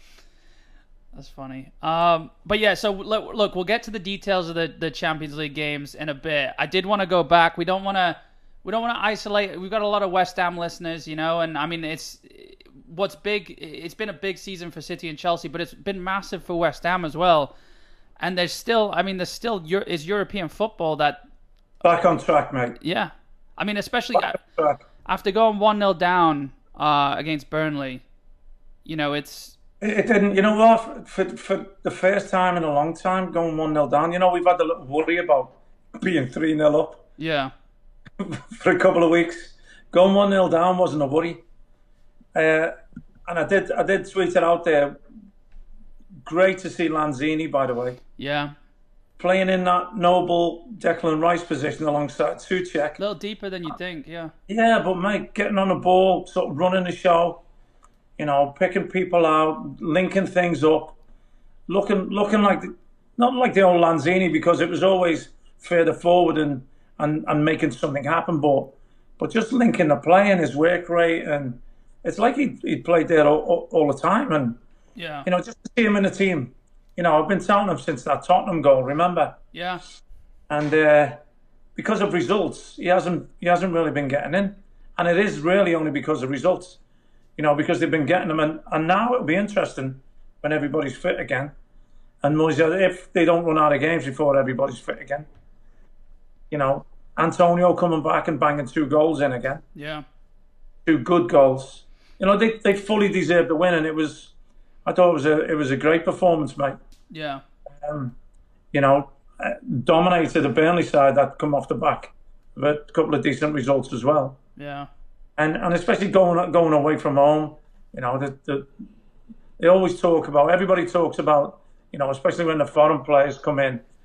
That's funny. Um, but yeah, so look, look, we'll get to the details of the, the Champions League games in a bit. I did want to go back. We don't want to we don't want to isolate. We've got a lot of West Ham listeners, you know, and I mean it's what's big. It's been a big season for City and Chelsea, but it's been massive for West Ham as well. And there's still, I mean, there's still Eu- is European football that Back on track, mate. yeah. I mean, especially. Back on track. after going one 0 down uh, against Burnley, you know it's It it didn't. You know what? For, for, for the first time in a long time, going 1 0 down, you know, we've had a little worry about being 3 0 up yeah, for a couple of weeks. Going 1 0 down wasn't a worry. Uh, and I did, I did tweet it out there. Great to see Lanzini, by the way, yeah, playing in that noble Declan Rice position alongside Suchek. a little deeper than Uh, you think. Yeah, Yeah, but mate, getting on the ball, sort of running the show, you know, picking people out, linking things up, looking looking like the, not like the old Lanzini because it was always further forward and and, and making something happen, but but just linking the play and his work rate and it's like he he played there all, all, all the time and yeah, you know just to see him in the team, you know I've been telling him since that Tottenham goal, remember? yeah, and uh, because of results, he hasn't he hasn't really been getting in, and it is really only because of results, you know, because they've been getting them, and, and now it'll be interesting when everybody's fit again, and Moise- if they don't run out of games before everybody's fit again, you know, Antonio coming back and banging two goals in again, yeah, two good goals, you know, they they fully deserved the win, and it was, I thought it was a it was a great performance, mate yeah, um, you know, uh, dominated the Burnley side that come off the back, but a couple of decent results as well, yeah, and and especially going going away from home, you know, the, the, they always talk about everybody talks about, you know, especially when the foreign players come in,